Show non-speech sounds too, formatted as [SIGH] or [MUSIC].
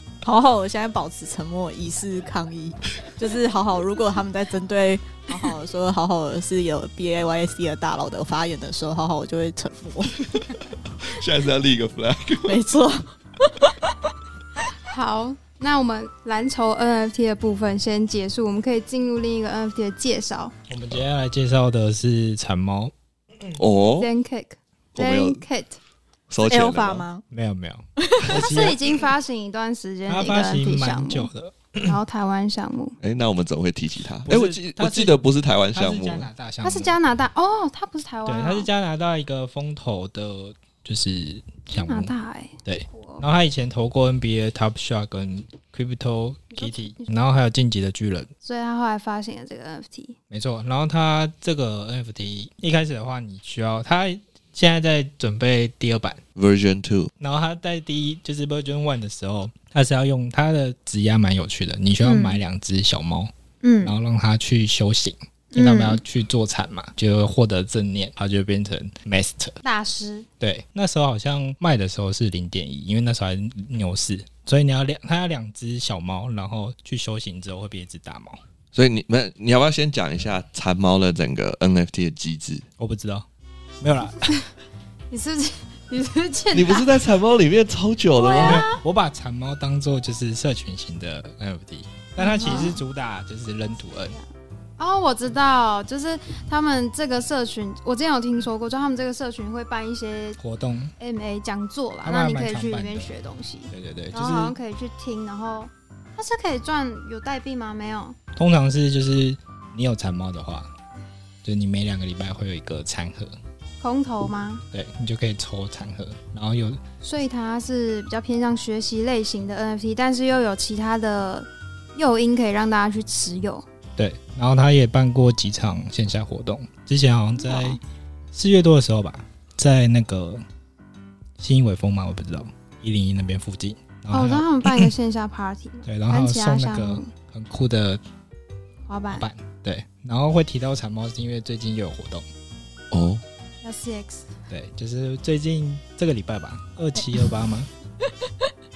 好好，我现在保持沉默以示抗 [LAUGHS] 议。就是好好，如果他们在针对好好说好好是有 B A Y C 的大佬的发言的时候，好好我就会沉 [LAUGHS] 默。 [LAUGHS] 现在是要立一个 flag。没错，好，那我们蓝筹 NFT 的部分先结束，我们可以进入另一个 NFT 的介绍我们接下来介绍的是馋猫，哦， ，Zen Cake。我们有 Zen Cake，收钱 L 了法？哎吗？没有没有， [LAUGHS] 它是已经发行一段时间的它一个发 NFT 行项蛮目久，的，然后台湾项目，哎、那我们怎么会提起它？哎、不是我记它我是记得不是台湾它项是目加，拿大项目，它是加拿大哦，它不是台湾对，哦、它是加拿大一个风投的，就是项加拿目。大哎、对我，然后他以前投过 NBA Top Shot 跟 Crypto 你 Kitty，说然后还有晋级的巨人，所以他后来发行了这个 NFT，没错。然后他这个 NFT 一开始的话，你需要他现在在准备第二版， Version Two，然后他在第一就是 Version One 的时候，他是要用他的质押蛮有趣的，你需要嗯买两只小猫，嗯然后让它去修行。因为他们要去做产嘛，就获得正念，它就会变成 master。大师，对，那时候好像卖的时候是零点一，因为那时候还牛市，所以你要两，它要两只小猫，然后去修行之后会变一只大猫。所以你们你要不要先讲一下馋猫的整个 NFT 的机制？我不知道，没有啦，你是不是你是不是啊欠你不是在馋猫里面超久了没吗？有， [LAUGHS] 我把馋猫当做就是社群型的 NFT，但它其实是主打就是扔图案，哦，我知道，就是他们这个社群，我之前有听说过，就他们这个社群会办一些活动， MA 讲座啦，他们那还你可以蛮常去里办面的学东西，对对对，就然后好像是可以去听，然后它是可以赚有代币吗？没有，通常是就是你有馋猫的话，就你每两个礼拜会有一个餐盒，空投吗？对你就可以抽餐盒，然后有所以它是比较偏向学习类型的 NFT，但是又有其他的诱因可以让大家去持有。对，然后他也办过几场线下活动，之前好像在哦四月多的时候吧，在那个新义伟峰嘛，我不知道一零一那边附近，然哦，后我还知有、道他们办一个线下 party，对， [COUGHS] 然后还跟有其他送那项个目很酷的滑板板，对，然后会提到馋猫是因为最近又有活动，哦，要 CX，，对，就是最近这个礼拜吧，二七二 [LAUGHS] 八吗？